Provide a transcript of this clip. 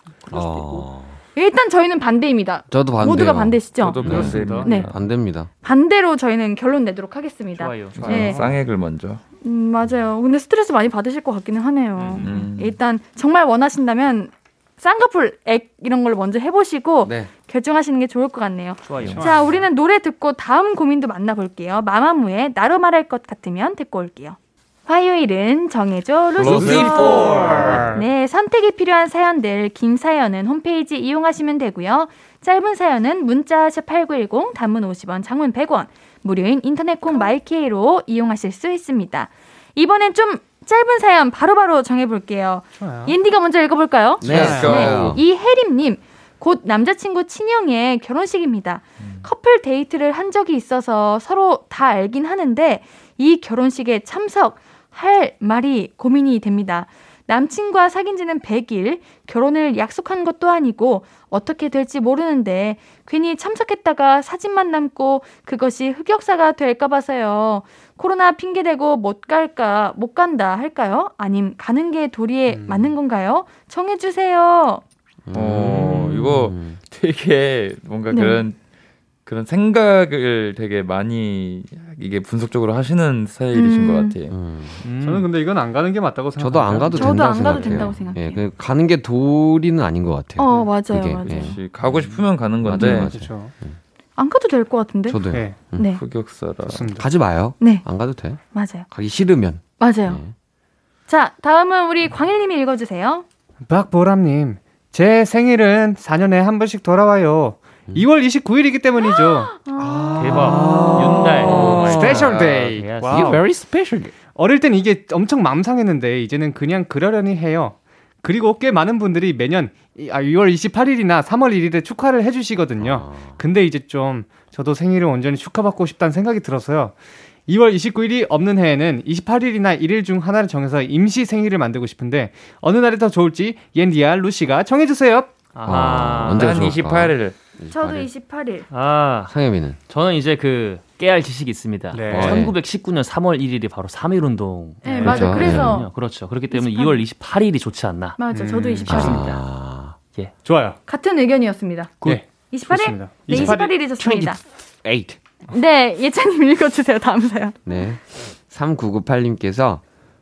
그럴 수도 있고. 어. 일단 저희는 반대입니다. 저도 반대요. 모두가 반대시죠? 저도 그렇습니다. 반대입니다. 네. 반대입니다. 반대로 저희는 결론 내도록 하겠습니다. 좋아요. 네. 쌍액을 먼저. 음, 맞아요. 근데 스트레스 많이 받으실 것 같기는 하네요. 음. 일단 정말 원하신다면 쌍꺼풀 액 이런 걸 먼저 해보시고 네. 결정하시는 게 좋을 것 같네요. 좋아요. 자, 우리는 노래 듣고 다음 고민도 만나볼게요. 마마무의 나로 말할 것 같으면 듣고 올게요. 화요일은 정해줘 루시포. 네, 선택이 필요한 사연들 긴 사연은 홈페이지 이용하시면 되고요. 짧은 사연은 문자 샵8910 단문 50원, 장문 100원. 무료인 인터넷 콩 마이케이로 이용하실 수 있습니다. 이번엔 좀 짧은 사연 바로바로 정해 볼게요. 좋아요. 옌디가 먼저 읽어 볼까요? 네. Let's go. 이혜림 님, 곧 남자친구 친형의 결혼식입니다. 커플 데이트를 한 적이 있어서 서로 다 알긴 하는데 이 결혼식에 참석 할 말이 고민이 됩니다. 남친과 사귄 지는 100일, 결혼을 약속한 것도 아니고 어떻게 될지 모르는데 괜히 참석했다가 사진만 남고 그것이 흑역사가 될까 봐서요. 코로나 핑계대고 못 갈까, 못 간다 할까요? 아님 가는 게 도리에 맞는 건가요? 정해 주세요. 어, 이거 음. 되게 뭔가 네. 그런 그런 생각을 되게 많이 이게 분석적으로 하시는 스타일이신 음. 것 같아요. 음. 음. 저는 근데 이건 안 가는 게 맞다고 생각해요. 저도 안 가도 저도 된다고 안 가도 생각해요. 된다고 생각해요. 예, 그 가는 게 도리는 아닌 것 같아요. 어, 맞아요, 그게, 맞아요. 예. 가고 싶으면 가는 건데 맞아요, 맞아요. 그렇죠. 안 가도 될 것 같은데? 저도요. 네, 네, 흑역사라. 좋습니다. 가지 마요. 네, 안 가도 돼. 맞아요. 가기 싫으면. 맞아요. 예. 자, 다음은 우리 광일님이 읽어주세요. 박보람님, 제 생일은 4년에 한 번씩 돌아와요. 2월 29일이기 때문이죠. 아, 대박. 윤달. 오, 스페셜 데이. You're very special. 어릴 땐 이게 엄청 맘상했는데 이제는 그냥 그러려니 해요. 그리고 꽤 많은 분들이 매년 이- 아, 2월 28일이나 3월 1일에 축하를 해주시거든요. 아. 근데 이제 좀 저도 생일을 온전히 축하받고 싶다는 생각이 들어서요. 2월 29일이 없는 해에는 28일이나 1일 중 하나를 정해서 임시 생일을 만들고 싶은데 어느 날이 더 좋을지 옌디아 루시가 정해주세요. 아, 아, 난 좋을까? 28일. 저도 28일. 28일. 아, 상엽이는 저는 이제 그 깨알 지식이 있습니다. 네. 어, 1919년 3월 1일이 바로 3.1 운동. 네, 그렇죠. 맞아요. 그래서 그렇죠. 그렇기 때문에 28일. 2월 28일이 좋지 않나. 맞아, 저도 음, 28일입니다. 아, 좋아요. 같은 의견이었습니다. 네. 28일? 좋습니다. 네, 28일. 28일이 좋습니다. 8. 네, 예찬님 읽어주세요. 다음 사연. 네. 3998님께서